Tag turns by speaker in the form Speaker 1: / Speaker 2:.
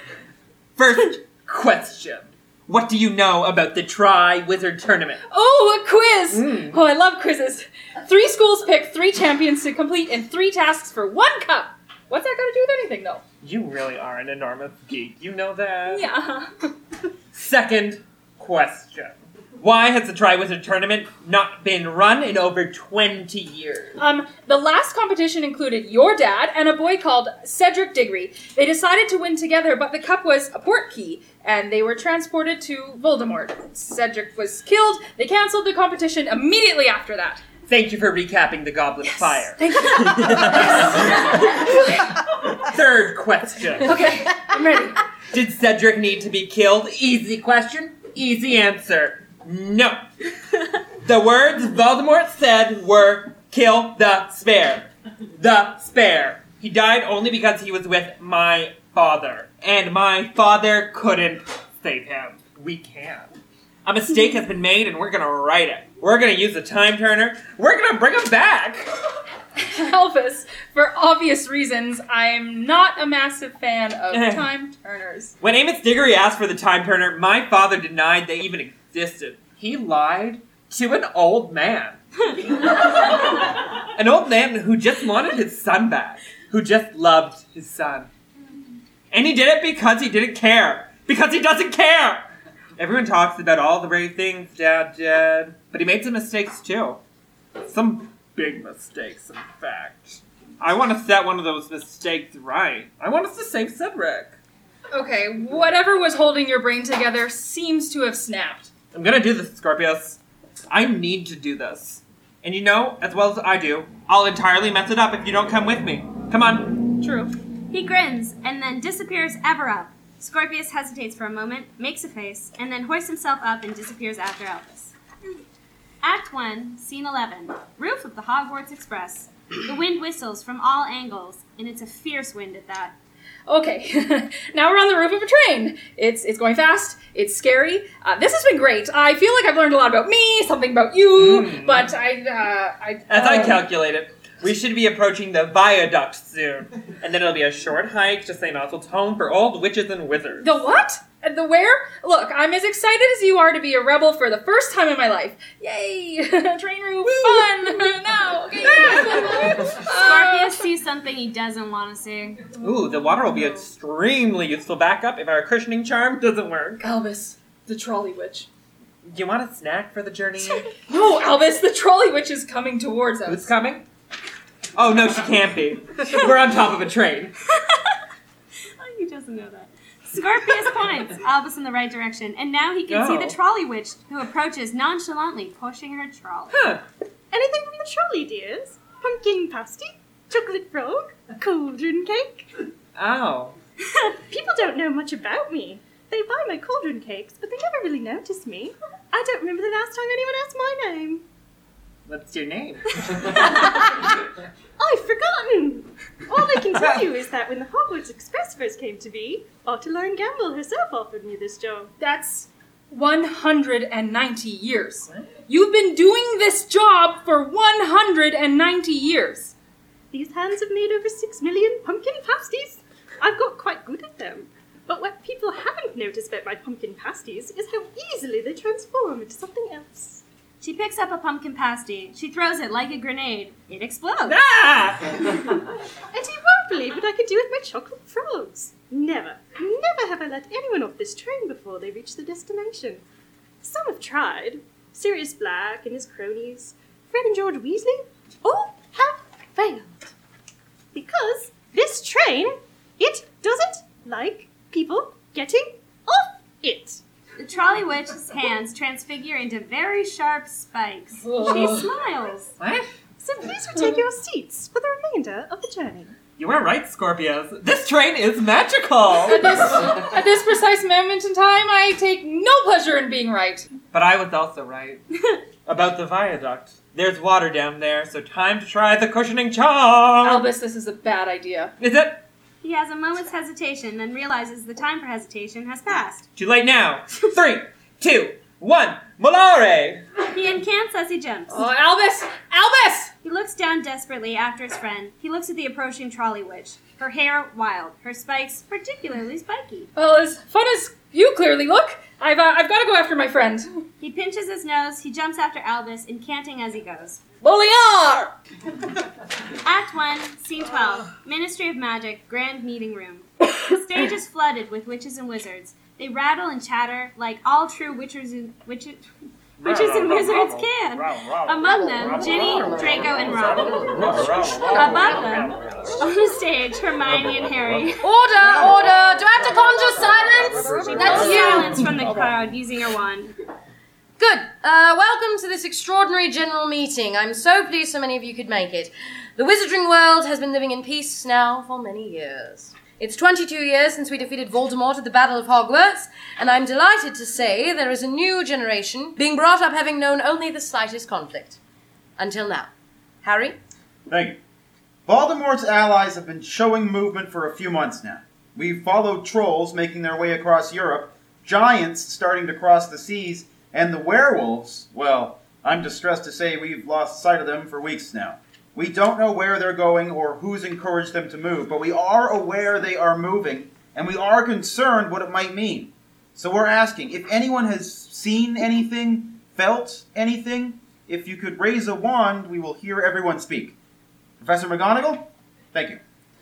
Speaker 1: First question. What do you know about the Tri Wizard Tournament?
Speaker 2: Oh, a quiz!
Speaker 3: Hmm.
Speaker 2: Oh, I love quizzes. Three schools pick three champions to complete and three tasks for one cup. What's that got to do with anything, though?
Speaker 1: You really are an enormous geek. You know
Speaker 3: Uh,
Speaker 1: that.
Speaker 2: Yeah. uh-huh.
Speaker 1: Second question. Why has the Tri Wizard Tournament not been run in over 20 years?
Speaker 2: Um, the last competition included your dad and a boy called Cedric Diggory. They decided to win together, but the cup was a port key, and they were transported to Voldemort. Cedric was killed. They cancelled the competition immediately after that.
Speaker 1: Thank you for recapping the Goblet of Fire.
Speaker 2: Thank you.
Speaker 1: Third question.
Speaker 2: Okay, I'm ready.
Speaker 1: Did Cedric need to be killed? Easy question, easy answer. No. The words Voldemort said were kill the spare. The spare. He died only because he was with my father, and my father couldn't save him. We can. A mistake has been made, and we're gonna right it. We're gonna use the time turner. We're gonna bring him back.
Speaker 2: Elvis, for obvious reasons, I'm not a massive fan of
Speaker 1: Eh.
Speaker 2: time turners.
Speaker 1: When Amos Diggory asked for the time turner, my father denied they even existed. He lied to an old man. an old man who just wanted his son back, who just loved his son. And he did it because he didn't care. Because he doesn't care! Everyone talks about all the brave things Dad did, but he made some mistakes too. Some big mistakes, in fact. I want to set one of those mistakes right. I want us to save Cedric.
Speaker 2: Okay, whatever was holding your brain together seems to have snapped.
Speaker 1: I'm gonna do this, Scorpius. I need to do this. And you know, as well as I do, I'll entirely mess it up if you don't come with me. Come on.
Speaker 2: True.
Speaker 4: He grins and then disappears ever up. Scorpius hesitates for a moment, makes a face, and then hoists himself up and disappears after Elvis. Act 1, Scene 11. Roof of the Hogwarts Express. The wind whistles from all angles, and it's a fierce wind at that.
Speaker 2: Okay, now we're on the roof of a train. It's it's going fast. It's scary. Uh, this has been great. I feel like I've learned a lot about me, something about you. But I, uh, I
Speaker 1: Hmm. As I
Speaker 2: um,
Speaker 1: calculate it, we should be approaching the viaduct soon. And then it'll be a short hike to St. Oswald's home for old witches and wizards.
Speaker 2: The what? The where? Look, I'm as excited as you are to be a rebel for the first time in my life. Yay! Train roof, fun! Uh, no! Okay.
Speaker 4: Scorpius sees something he doesn't want to see.
Speaker 1: Ooh, the water will be extremely useful backup if our cushioning charm doesn't work.
Speaker 2: Albus, the trolley witch.
Speaker 1: Do you want a snack for the journey?
Speaker 2: No, Albus, the trolley witch is coming towards us.
Speaker 1: Who's coming? Oh no, she can't be. We're on top of a train.
Speaker 4: He doesn't know that. Scorpius points Albus in the right direction, and now he can see
Speaker 1: Oh.
Speaker 4: the trolley witch who approaches nonchalantly, pushing her trolley.
Speaker 1: Huh.
Speaker 3: Anything from the trolley, dears? Pumpkin pasty, chocolate frog, cauldron cake.
Speaker 1: Oh.
Speaker 3: People don't know much about me. They buy my cauldron cakes, but they never really notice me. I don't remember the last time anyone asked my name.
Speaker 1: What's your name?
Speaker 3: I've forgotten! All I can tell you is that when the Hogwarts Express first came to be, Otterline Gamble herself offered me this job.
Speaker 2: That's 190 years. You've been doing this job for 190 years.
Speaker 3: These hands have made over six million pumpkin pasties. I've got quite good at them. But what people haven't noticed about my pumpkin pasties is how easily they transform into something else.
Speaker 4: She picks up a pumpkin pasty. She throws it like a grenade. It explodes.
Speaker 1: Ah!
Speaker 3: And you won't believe what I could do with my chocolate frogs. Never, never have I let anyone off this train before they reach the destination. Some have tried. Sirius Black and his cronies, Fred and George Weasley, all have failed. Because this train, it doesn't like people getting off it.
Speaker 4: The trolley witch's hands transfigure into very sharp spikes. She
Speaker 3: Oh.
Speaker 4: smiles.
Speaker 3: So please retake your seats for the remainder of the journey.
Speaker 1: You are right, Scorpios. This train is magical.
Speaker 2: At this, at this precise moment in time, I take no pleasure in being right.
Speaker 1: But I was also right about the viaduct. There's water down there, so time to try the cushioning charm.
Speaker 2: Albus, this is a bad idea.
Speaker 1: Is it
Speaker 4: He has a moment's hesitation, then realizes the time for hesitation has passed.
Speaker 1: too late now? Three, two, one, Molare!
Speaker 4: He incants as he jumps.
Speaker 2: Oh, Albus! Albus!
Speaker 4: He looks down desperately after his friend. He looks at the approaching trolley witch. Her hair wild, her spikes particularly spiky.
Speaker 2: Well, as fun as you clearly look, I've, uh, I've got to go after my friend.
Speaker 4: He pinches his nose. He jumps after Albus, incanting as he goes.
Speaker 2: Moliar!
Speaker 4: Act 1, Scene 12. Ministry of Magic, Grand Meeting Room. The stage is flooded with witches and wizards. They rattle and chatter like all true witchers and witches. Witches and wizards can. Among them, Ginny, Draco, and Ron. Above them, on the stage, Hermione and Harry.
Speaker 5: Order, order! Do I have to conjure silence?
Speaker 4: She
Speaker 5: That's
Speaker 4: calls
Speaker 5: you.
Speaker 4: silence from the crowd using her wand.
Speaker 5: Good. Uh, welcome to this extraordinary general meeting. I'm so pleased so many of you could make it. The wizarding world has been living in peace now for many years. It's 22 years since we defeated Voldemort at the Battle of Hogwarts, and I'm delighted to say there is a new generation being brought up having known only the slightest conflict. Until now. Harry?
Speaker 6: Thank you. Voldemort's allies have been showing movement for a few months now. We've followed trolls making their way across Europe, giants starting to cross the seas, and the werewolves, well, I'm distressed to say we've lost sight of them for weeks now. We don't know where they're going or who's encouraged them to move, but we are aware they are moving, and we are concerned what it might mean. So we're asking if anyone has seen anything, felt anything, if you could raise a wand, we will hear everyone speak. Professor McGonagall, thank you.